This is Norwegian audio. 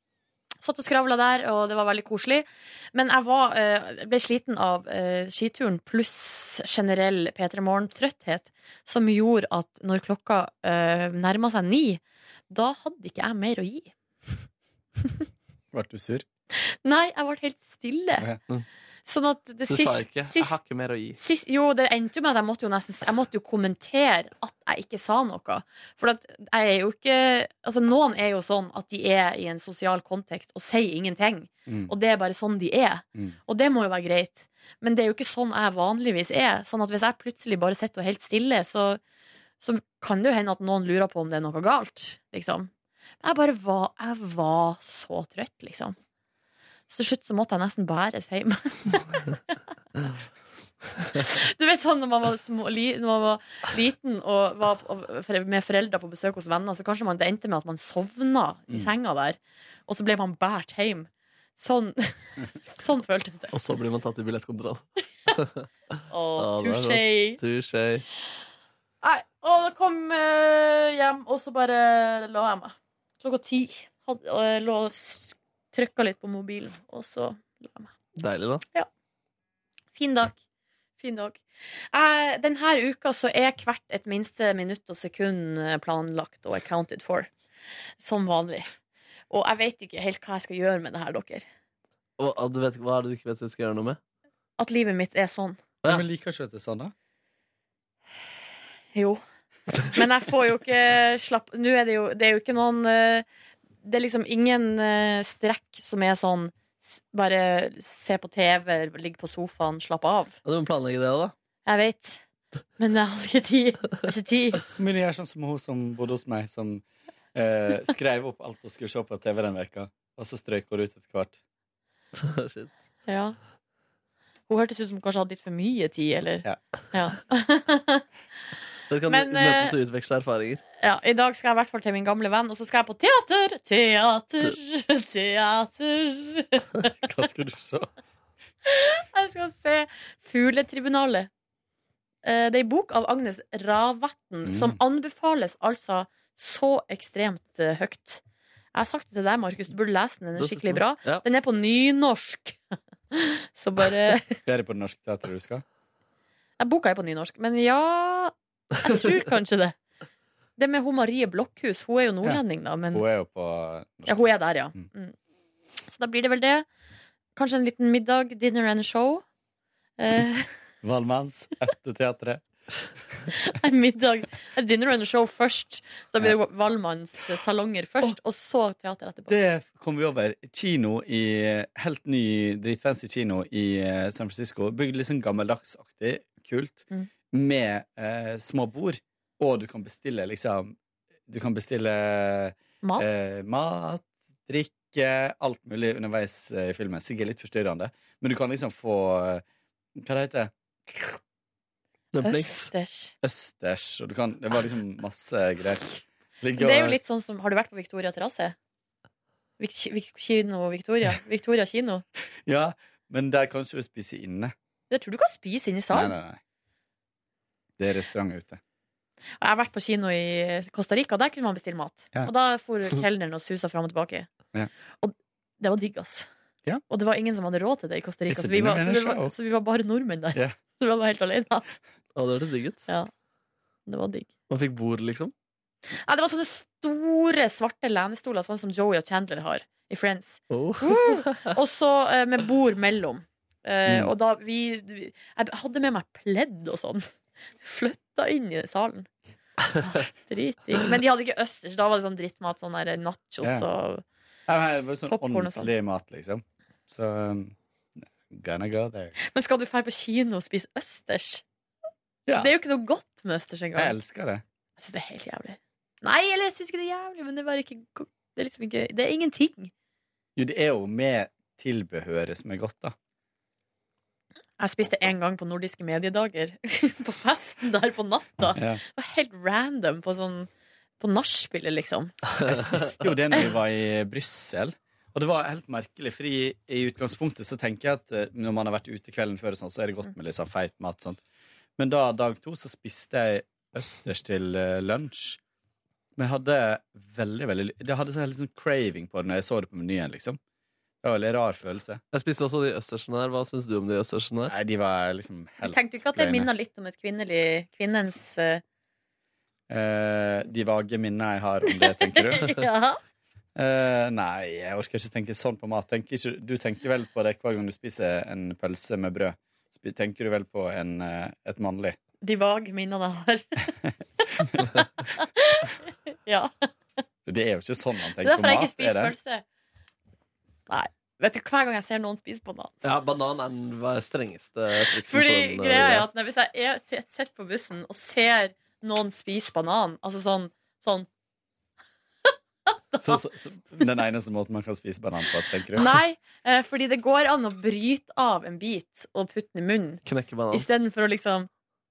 Satt og skravla der, og det var veldig koselig. Men jeg var, eh, ble sliten av eh, skituren pluss generell P3 Morgen-trøtthet, som gjorde at når klokka eh, nærma seg ni, da hadde ikke jeg mer å gi. Ble du sur? Nei, jeg ble helt stille. Mm. Sånn at det Du sist, sa ikke. Jeg sist, har ikke mer å gi. sist Jo, det endte jo med at jeg måtte jo nesten Jeg måtte jo kommentere at jeg ikke sa noe. For at jeg er jo ikke Altså, noen er jo sånn at de er i en sosial kontekst og sier ingenting. Mm. Og det er bare sånn de er. Mm. Og det må jo være greit. Men det er jo ikke sånn jeg vanligvis er. Sånn at hvis jeg plutselig bare sitter og er helt stille, så, så kan det jo hende at noen lurer på om det er noe galt, liksom. Men jeg bare var Jeg var så trøtt, liksom. Så til slutt så måtte jeg nesten bæres hjem. du vet sånn når man var, små, li, når man var liten og var på- og fore- med foreldre på besøk hos venner, så kanskje man, det endte med at man sovna i Mm. senga der, og så ble man båret hjem. Sånn, sånn føltes det. Og så blir man tatt i billettkontroll. Å, Ja, det er touché. Touché. Nei, og da kom jeg hjem, og så bare la jeg meg. Klokka ti. Hadde, og jeg lå og s- trykka litt på mobilen, og så la jeg meg. Deilig, da. Fin dag. Fin dag. Eh, denne uka så er hvert et minste minutt og sekund eh, planlagt og accounted for. Som vanlig. Og jeg vet ikke helt hva jeg skal gjøre med det her, dere. Og, og du vet, hva er det du ikke vet du skal gjøre noe med? At livet mitt er sånn. Ja. Men liker ikke at det er sånn, da? Jo. Men jeg får jo ikke slapp Nå er det jo Det er jo ikke noen eh, Det er liksom ingen eh, strekk som er sånn s- bare se på TV, ligge på sofaen, slappe av. Ja, Du må planlegge det, da. Jeg vet. Men jeg har ikke tid. Jeg har ikke tid. Men jeg er sånn som hun som bodde hos meg, som eh, skrev opp alt hun skulle se på TV den veka, og så strøyk hun ut etter hvert. Shit. Ja. Hun hørtes ut som hun kanskje hadde litt for mye tid, eller? Ja. Ja. Dere kan Men, eh, møtes og utveksle erfaringer. ja. I dag skal jeg i hvert fall til min gamle venn, og så skal jeg på teater! Teater, teater. Hva skal du se? Jeg skal se Fugletribunalet. Eh, Det er en bok av Agnes Ravatn Mm. som anbefales altså så ekstremt eh, høyt. Jeg har sagt det til deg, Markus, du burde lese den. Den Det er synes jeg. skikkelig bra. Ja. Den er på nynorsk. Så bare Det er det på det norske teatret du skal? Nei, Boka er på nynorsk, men ja Jeg tror kanskje det. Det med hun Marie Blokhus, hun er jo nordlending, da, men Hun er jo på norsk. ja, hun er der, ja. Mm. Mm. Så da blir det vel det. Kanskje en liten middag, dinner and show. Eh, Valmanns etter teatret. en middag en Dinner and show først. Så da blir det Valmanns eh, salonger først, og så teater etterpå. Det kom vi over. Kino i Helt ny, dritfancy kino i eh, San Francisco. Bygd litt sånn gammeldagsaktig, kult, Mm. med eh, små bord. Og du kan bestille liksom Du kan bestille Mat. eh, mat, drikke, alt mulig underveis eh, i filmen. Sikkert litt forstyrrende, men du kan liksom få eh, Hva det heter det? Dumplings. Østers. Østers, og du kan Det var liksom masse greier. Ligge Det er jo og- litt sånn som Har du vært på Victoria terrasse? Vik- Vik- Kino Victoria. Victoria kino. Ja, men der kan du ikke spise inne. Jeg tror du kan spise inne i Nei, salen. nei, nei. Det er restaurant ute. Jeg har vært på kino i Costa Rica, der kunne man bestille mat. Ja. Og da for kelneren og susa fram og tilbake. Ja. Og det var digg, ass. Ja. Og det var ingen som hadde råd til det i Costa Rica, It's a så vi, var, så, dinner vi and a var, show. så vi var bare nordmenn der. Ja. Så vi var helt alene. Å, det hørtes digg ut. Det var digg. Man fikk bord, liksom. Nei, det var sånne store svarte lenestoler, sånn som Joey og Chandler har i Friends. Oh. Og så eh, med bord mellom. Eh, Mm. Og da vi vi- Jeg hadde med meg pledd og sånn. Flytta inn i salen. Ah, Dritdigg. Men de hadde ikke østers. Da var det sånn drittmat. Sånn der nachos Ja. og Ja, men her var det sånn Popcorn og sånn. ordentlig mat, liksom. Så um, gonna go there. Men skal du dra på kino og spise østers? Ja, Det er jo ikke noe godt med østers engang. jeg Jeg elsker det. syns det er helt jævlig. Nei, eller jeg syns ikke det er jævlig, men det er bare ikke go- Det er liksom ikke Det er ingenting. Jo, det er jo med tilbehøret som er godt, da. Jeg spiste en gang på nordiske mediedager. på festen der på natta. Ja. Det var helt random på sånn På nachspielet, liksom. Jeg spiste jo det når vi var i Brussel. Og det var helt merkelig, fordi i utgangspunktet så tenker jeg at eh, når man har vært ute kvelden før, og sånn, så er det godt med litt sånn feit mat. og Sånt. Men da, dag to, så spiste jeg østers til eh, lunsj. Men jeg hadde veldig, veldig ly- Jeg hadde så helt sånn craving på det når jeg så det på menyen, liksom. Det var en veldig rar følelse. Jeg spiste også de østersene her. Hva syns du om de østersene her? Nei, de var liksom helt Tenkte du ikke at det plaine. minner litt om et kvinnelig kvinnens eh, Eh, De vage minnene jeg har om det, tenker du? Ja. Eh, nei, jeg orker ikke tenke sånn på mat. Tenker ikke, du tenker vel på det hver gang du spiser en pølse med brød. Spi- Tenker du vel på en, eh, et mannlig? De vage minnene jeg har. ja. Det er jo ikke sånn han Det tenker på er derfor jeg mat. ikke Er spiser det? pølse. Nei. Vet du, Hver gang jeg ser noen spise banan Ja, banan er den hva- strengeste frukten. Fordi på den, eh, greia er lista. at nei, Hvis jeg er- sit- sitter på bussen og ser noen spise banan, altså sånn, sånn Så, så, så, den eneste måten man kan spise banan på, tenker du? Nei, eh, fordi det går an å bryte av en bit og putte den i munnen. Knekke banan. Istedenfor å liksom